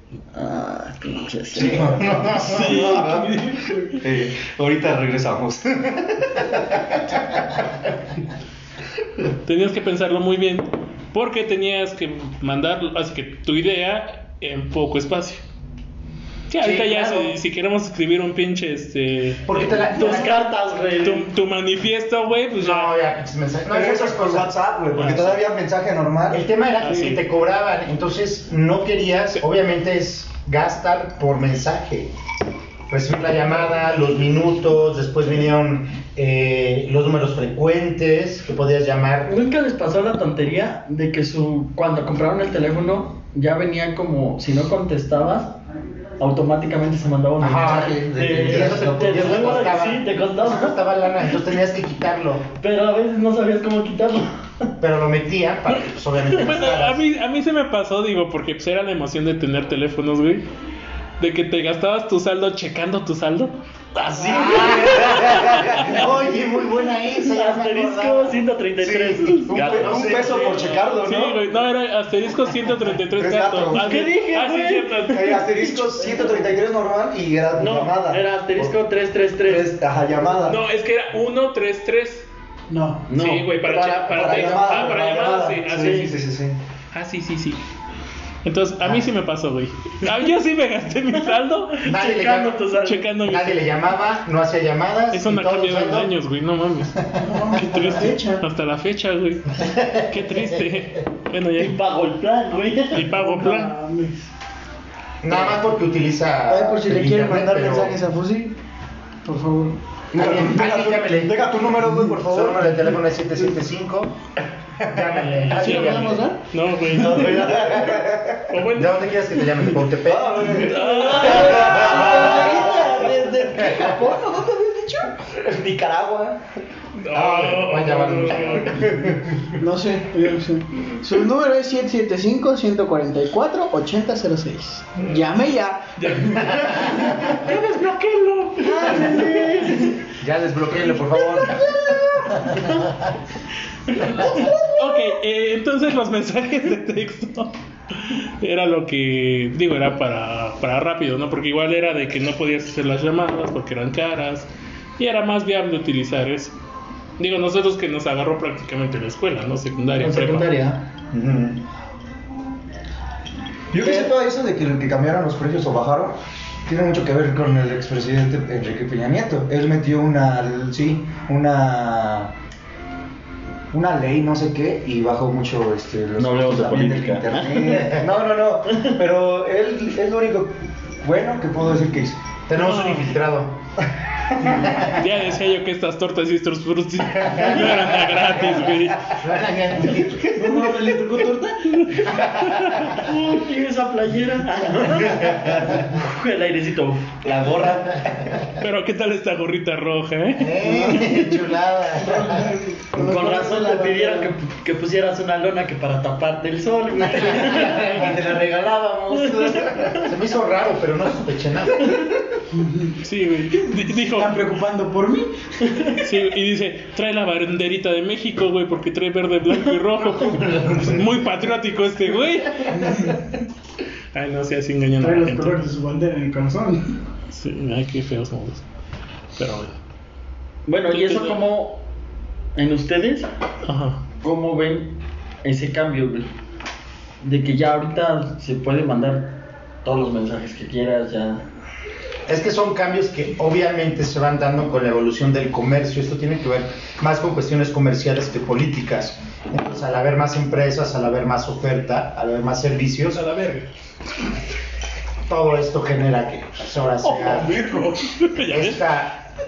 Ah, pinche sea. Eh, ahorita regresamos. Tenías que pensarlo muy bien. Porque tenías que mandar así que tu idea en poco espacio. Que ahorita ya, claro. si, si queremos escribir un pinche. este Porque te la. Tus cartas, güey. Tu, tu manifiesto, güey, pues ya. No, ya, pinches mensajes. No, Pero esas eso es por cosas. WhatsApp, güey, porque todavía mensaje El normal. tema era Ah, que sí. te cobraban, entonces no querías, obviamente es gastar por mensaje. Recibir la llamada, los minutos, después vinieron eh, los números frecuentes que podías llamar. Nunca les pasó la tontería de que su cuando compraron el teléfono ya venía como si no contestabas automáticamente se mandaba un Ajá, de- mensaje. de- Te- de- te- te- ya te- te te- costaba. sí, te No costaba. costaba lana, entonces tenías que quitarlo. Pero a veces no sabías cómo quitarlo. Pero lo metía para que, pues, obviamente. Bueno, gastaras. a mí, a mí se me pasó, digo, porque pues, era la emoción de tener teléfonos, güey. De que te gastabas tu saldo checando tu saldo. Así, Oye, muy buena esa. ya me Asterisco acordaba. 133. Sí, un, Ya, pe- no un sé. peso por checarlo, Sí, ¿no? güey, no, era asterisco 133 Tres gato. gatos. Ah, ¿Qué sí, dije, ah, sí, güey? cierto. Eh, asterisco 133 normal y era No, llamada. era asterisco Por- tres, 333. Ajá, llamada. No, es que era 133. No. No, sí, güey, para, para- che- para, para te- llamadas, ah, para para llamadas, sí. llamadas. Ah, Sí, sí, sí, sí, sí. Ah, sí, sí, sí. Entonces, a mí sí me pasó, güey. Ah, Yo sí me gasté mi saldo Nadie le, Checando llama- tus datos. checando mi nadie le llamaba, no hacía llamadas. Eso no y ha todo cambiado en usando- años, güey, no mames. Qué Hasta la triste. fecha. Hasta la fecha, güey. Qué triste. Bueno, ya. Y pago el plan, güey. Y pago plan. Mames. Nada más porque A utiliza. ver, por si le el quieren internet, mandar pero- mensajes a Fusi, por favor. Alguien- Deja alguien tu- llámele. Deja tu número, güey, por Su número favor. de teléfono es 775. Llámale. ¿Así lo Alguien podemos llámale. dar? No, güey. No, güey, ya. O ¿De bueno, dónde quieres que te llamen? ¿De Pautepec? Ah, güey. ¿Desde Japón? ¿O dónde habías dicho? Nicaragua. Ah, bueno, voy a llamar. No sé, yo no sé. Su número es 775-144-8006. Llame ya. ya desbloquéalo. Ya desbloqueenlo, por favor. Ok, eh, entonces los mensajes de texto era lo que digo, era para, para rápido, ¿no? Porque igual era de que no podías hacer las llamadas porque eran caras y era más viable utilizar eso. Digo, nosotros que nos agarró prácticamente la escuela, ¿no? Secundaria, En prepa. secundaria. Yo que sepa eso de que, que cambiaron los precios o bajaron, tiene mucho que ver con el expresidente Enrique Peña Nieto. Él metió una, sí, una, una ley, no sé qué, y bajó mucho este, los No hablemos de también del política. internet. No, no, no, pero él es lo único bueno que puedo decir que hizo. Tenemos un infiltrado. Ya decía yo que estas tortas y estos frutis no eran de gratis, güey. No mames, le tocó torta. Uy, esa playera. El airecito. La gorra. Pero ¿qué tal esta gorrita roja, eh? ¡Eh! ¡Chulada! Con razón te pidieron que, que pusieras una lona que para taparte el sol, güey. Te la regalábamos. Se me hizo raro, pero no sospeché nada. Sí, güey. D- dijo, Están preocupando por mí. sí, y dice, trae la banderita de México, güey, porque trae verde, blanco y rojo. Muy patriótico este, güey. Ay, no seas engañando a Trae la los gente. colores de su bandera en el corazón. Sí, ay, qué feos modos. Pero bueno. Bueno, ¿y eso cómo. en ustedes? Ajá. ¿Cómo ven ese cambio, güey? De que ya ahorita se puede mandar todos los mensajes que quieras, ya. Es que son cambios que obviamente se van dando con la evolución del comercio. Esto tiene que ver más con cuestiones comerciales que políticas. Entonces, al haber más empresas, al haber más oferta, al haber más servicios, la verga. todo esto genera que pues, ahora Oh, sea ¿Ya ves? esta,